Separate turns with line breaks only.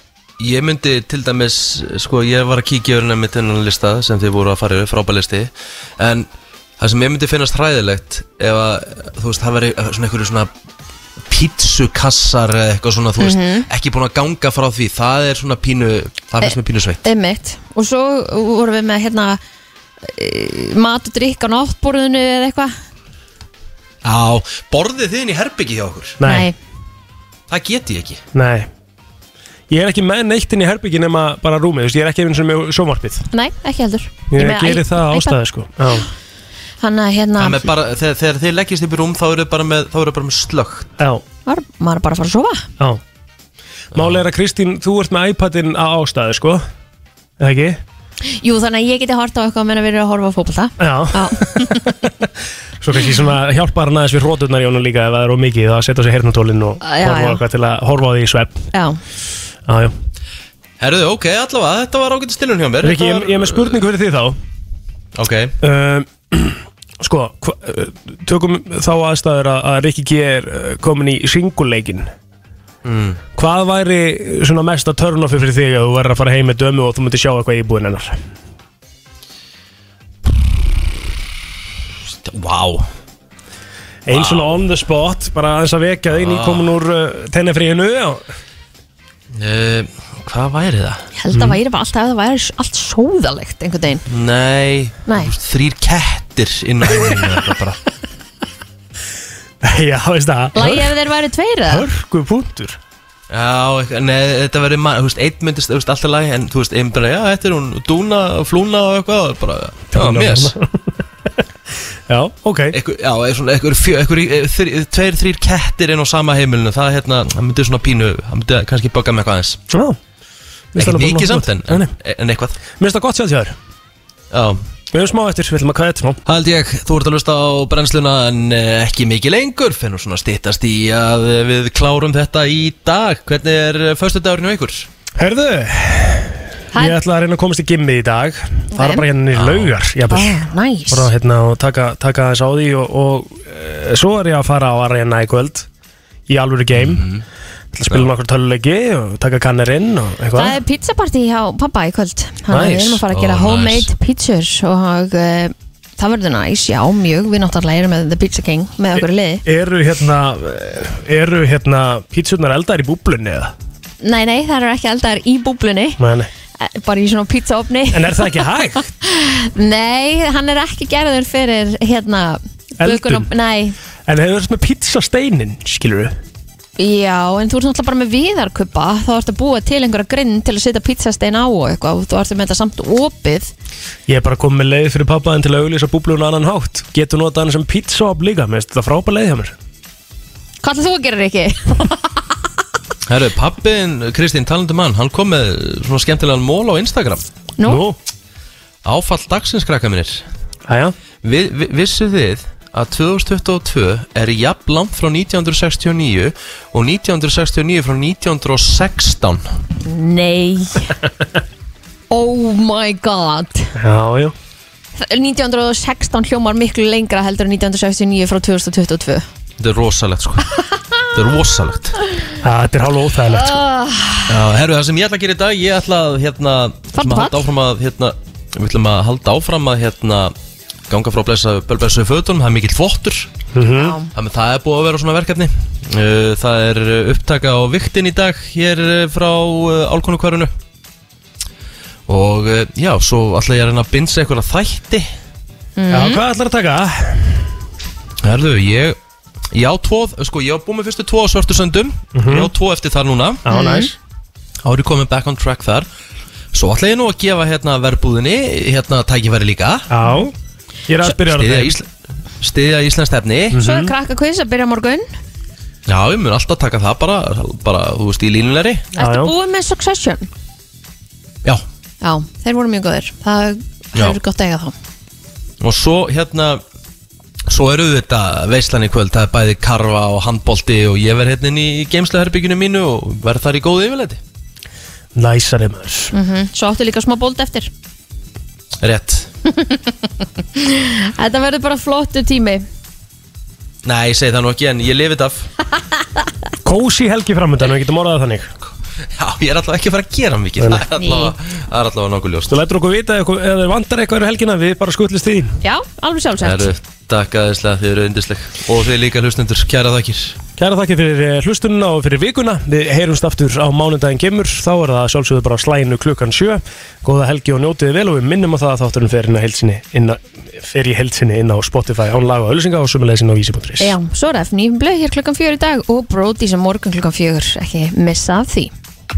ég myndi til dæmis Sko, ég var að kíkja öðruna með þennan lista sem þið voru að fara yfir, frábælisti En það sem ég myndi finnast hræðilegt Ef að, þú veist, það veri svona einhverju svona pítsukassar eða eitthvað svona, þú veist,
Mhm.
ekki búin að ganga frá því, það er svona pínu það finnst mér pínu sveitt
Einmitt. og svo vorum við með hérna eh, mat og drikk á náttborðinu eða eitthvað
Já, borðið þið inn í herbyggi hjá okkur
Nei,
Það get ég ekki
Nei Ég er ekki með neitt inn í herbyggi nema bara rúmið, þú veist, ég er ekki eins og með sjónvarpið
Nei, ekki heldur
Ég,
meina,
geri
æ-
það
iPad.
ástæði sko Já.
Hann að hérna
Það með bara, þegar, þegar þið leggist upp í rúm þá eru þið bara með, þá eru þið bara með slögt
Já,
var, Maður er bara að fara að sofa
já Máli er að Kristín, þú ert með iPadin á ástæði sko Eða ekki?
Jú, þannig að ég geti hort á eitthvað meðan við erum að horfa á fótbolta
Já Svo kannski svona hjálpar hann aðeins við hróturnar í honum líka ef það er of mikið það setja á sig hernatólinn og
Já,
horfa á
já.
eitthvað til að horfa á því í svepp
Já,
Já, já
Herruðu, ok, allavega, þetta var ágætið stilun hjá mér
Riki, ég, ég er með spurningu fyrir því þá
Ok
um, Sko, hva, uh, tökum þá aðstæður að, að Riki G er uh, komin í singuleikin mm. Hvað væri svona mesta törnoffi fyrir þig að þú verður að fara heim með dömu og þú myndir sjá eitthvað í búinn hennar?
Vá
Einn svona on the spot, bara aðeins að vekja þig,
Vá.
nýkomin úr uh, tennefríinu
uh, Hvað væri það?
Mm.
ég held að væri bara alltaf að það væri s- allt sóðalegt einhvern veginn
Nei,
Nei.
þú veist, þrýr kettir inn á heiminu þetta bara
Já, veist það
Lægi ef þeir væri tveir eða?
Hörgu punktur
Já, eitthvað- nei, þetta verður mann, þú veist, einn myndist, þú veist, alltaf lagi, en þú veist, einn bara, já, þetta er hún, dúna, og flúna og eitthvað, og bara, já,
Dúna og
mér.
Já, ok.
Ekkur, já, eða svona, ekkur, fjö, ekkur, þr, tveir, þrýr kettir inn á sama heimilinu, það, hérna, það myndi svona pínu, það myndi kannski bögga með eitthvað aðeins.
Já Mér finnst
Ekkert
það bara
mikið
nokkuð
samt, en,
gott. Nei,
en,
nei.
en eitthvað.
Mér finnst það gott sjálf þér
Já.
Við erum smá eftir, við ætlum að kæða þetta smá
Haldi ég, þú ert að lusta á brennsluna en eh, ekki mikið lengur, finnum svona stýttast í að eh, við klárum þetta í dag. Hvernig er föstudagurinn á ykkur?
Herðu, ég ætla að reyna að komast í gimmi í dag Það er
Ok.
bara hérna í laugar jafnvel.
Ó, næs.
Bara hérna og taka, taka þess á því og, og e, svo er ég að fara á arena í kvöld Í alvöru game
Mhm.
mm að spila nokkur töluleiki og taka kannerinn og eitthvað
Það er pizzapartí hjá pappa í kvöld Þannig að
Nice.
við erum að fara að gera
Ó,
homemade
nice.
pizzur og uh, það verður næs, já, mjög Við náttúrulega erum með The Pizza King með okkur í liði
Eru hérna, eh, eru hérna pítsurnar eldar í búblunni eða?
Nei, nei, það eru ekki eldar í búblunni
Nei, nei.
eh, bara í svona pizzaofni
En er það ekki hægt?
Nei, hann er ekki gerður fyrir hérna
Eldun?
bökun og- Nei,
En hefur þetta með pizzasteinin, skilur við?
já, en þú ert náttúrulega bara með viðarkuppa þá ert að búa til einhverja grinn til að setja pizzastein á og eitthvað og þú ert með þetta samt opið
Ég er bara komið með leið fyrir pappaðin til að auglýsa búblun á annan hátt Getur notað hann sem pizzaop líka, mér finnst þetta frábæð leið hjá mér
Hvað ætlar þú að gera, Riki?
Herru, pappin, Kristín, talandum hann, hann kom með svona skemmtilegan mól á Instagram.
Nú?
Áfall dagsins, krakka mínir.
Æja.
Vi, vi, vissu þið að 2022 er jafn langt frá 1969 og 1969 frá 1916.
Nei Oh my god
Já, já
1916 hljómar miklu lengra heldur en 1969 frá 2022
Þetta er rosalegt, sko. Þetta er rosalegt.
Þetta er hálf óþægilegt, sko
uh,
Já, herru, það sem ég ætla að gera í dag, ég ætla að hérna, við ætlum að halda áfram að hérna, við ætlum að halda áfram að hérna ganga frá blessa, bölbessu fötunum, það er mikill flottur
Mhm.
Þannig að það er búið að vera svona verkefni Uh, Það er uh, upptaka á viktin í dag hér uh, frá álkonukvarunu og uh, já, svo ætla ég að reyna að binsa eitthvað þætti
Já, hvað ætlar að taka?
Herðu, ég ég á tvo, sko, ég á búið með fyrstu tvo á svörtu söndum
Mhm.
Ég á tvo eftir það núna
Já, næs.
Þá er ég komin back on track þar Svo ætla ég nú að gefa hérna verbúðinni hérna tækifæri líka
Já, ég er að spyrja á
Stiðja,
þeim.
Ísla, stiðja Íslands tefni
Svo er krakka quiz að byrja á morgun
Já, ég mun alltaf taka það bara, bara þú veist, í línulegri
Ertu búið með Succession?
Já.
Já, þeir voru mjög góðir Það
Já.
hefur gott að eiga þá
Og svo hérna Svo eru þetta veislan í kvöld Það er bæði karfa og handbolti Og ég verð hérna inn í geimsluherbygginu mínu Og verð þar í góðu yfirleiti
Næsari maður
mm Svo áttu líka smá bóld eftir
Rétt
Þetta verður bara flottu tími
Nei, ég segi það nú ekki En ég lifið af
Kósi helgi framöndan, við getum orðað það þannig
Já, ég er alltaf ekki að fara að gera mikið Það er allavega- það er allavega nokkuð ljóst
Þú lætur okkur vita ef ef þið vantar eitthvað eru helgina Við bara skutlist í því
Já, alveg sjálfsagt
Herru, Takk aðeinslega, þið eru yndisleg Og þið líka hlustendur, kæra þakkir
Kæra þakki fyrir eh, hlustunina og fyrir vikuna Við heyrumst aftur á mánudaginn kemur Þá er það sjálfsögðu bara á slæinu klukkan sjö Góða helgi og njótiði vel og við minnum á það að þátturinn fer, inn á heild sinni- inn á- fer í heldsinni inn á Spotify án laga og öllusinga og sumulegðsinn á vísi.is
Já, svo er F9 blöð hér klukkan fjör í dag og Brody sem morgun klukkan fjör, ekki missa af því.